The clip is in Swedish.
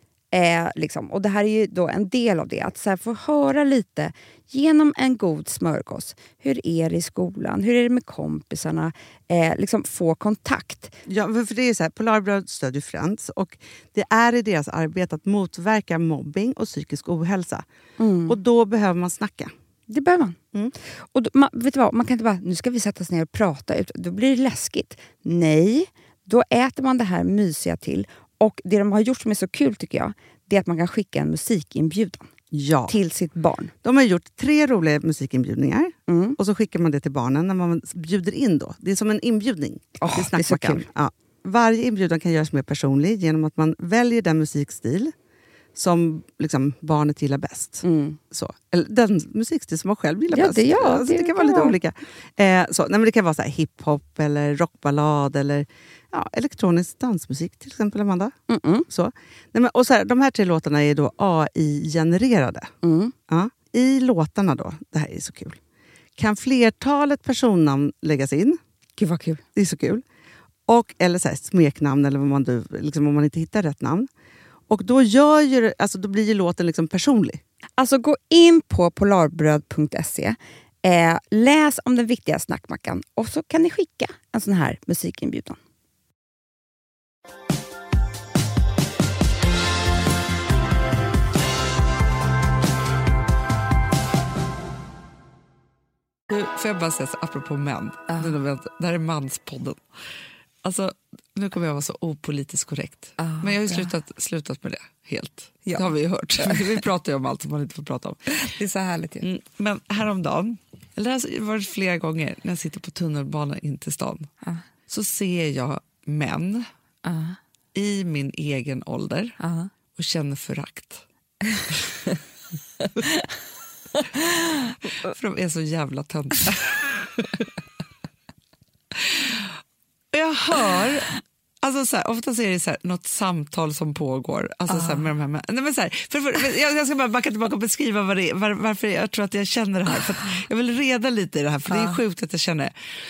Eh, liksom. Och det här är ju då en del av det. Att så här, få höra lite genom en god smörgås. Hur är det i skolan? Hur är det med kompisarna? Eh, liksom få kontakt. Ja, men för det är så här, Polarbröd stödjer Friends och det är i deras arbete att motverka mobbing och psykisk ohälsa. Och då behöver man snacka. Det behöver man. Mm. Och då, man, vet du vad? man kan inte bara, nu ska vi sätta oss ner och prata, ut. då blir det läskigt. Nej, då äter man det här mysiga till. Och det de har gjort som är så kul tycker jag, det är att man kan skicka en musikinbjudan Ja. till sitt barn. De har gjort tre roliga musikinbjudningar Mm. och så skickar man det till barnen när man bjuder in. då. Det är som en inbjudning. Åh, till det är så snackmackan. kul. Ja. Varje inbjudan kan göras mer personlig genom att man väljer den musikstil som liksom, barnet gillar bäst. Så. Eller den musikstil som man själv gillar Mm. Ja, bäst. det- ja, alltså, det, det kan kan vara lite vara. olika. Eh, så. Nej, men det kan vara så här hiphop, eller rockballad eller ja, elektronisk dansmusik till exempel, Amanda. Så. Nej, men, och så här, de här tre låtarna är då AI-genererade. Ja. I låtarna då, det här är så kul, kan flertalet personnamn läggas in. Gud vad kul. Det är så kul. Och, eller så här, smeknamn, eller vad man, du- liksom, om man inte hittar rätt namn. Och då, gör ju, det- alltså, då blir ju låten liksom personlig. Alltså gå in på polarbröd.se, eh, läs om den viktiga snackmackan och så kan ni skicka en sån här musikinbjudan. Du, får jag bara säga så, apropå män. Nu, när vi har- det här är manspodden. Alltså, nu kommer jag vara så opolitiskt korrekt. men jag har ju slutat, slutat med det helt. Det har vi ju hört. vi pratar ju om allt som man inte får prata om. Det är så härligt ju. Mm, men häromdagen, eller det har varit flera gånger när jag sitter på tunnelbanan in till stan, så ser jag män i min egen ålder och känner förakt. För de är så jävla töntiga. Och jag hör Alltså så här, oftast är det så här, något samtal som pågår. Alltså så här, med de här, män- nej, men så här, för, för, för, jag, jag ska bara backa tillbaka och beskriva vad det är, var, varför jag tror att jag känner det här. För att jag vill reda lite i det här, för det är sjukt att jag känner det.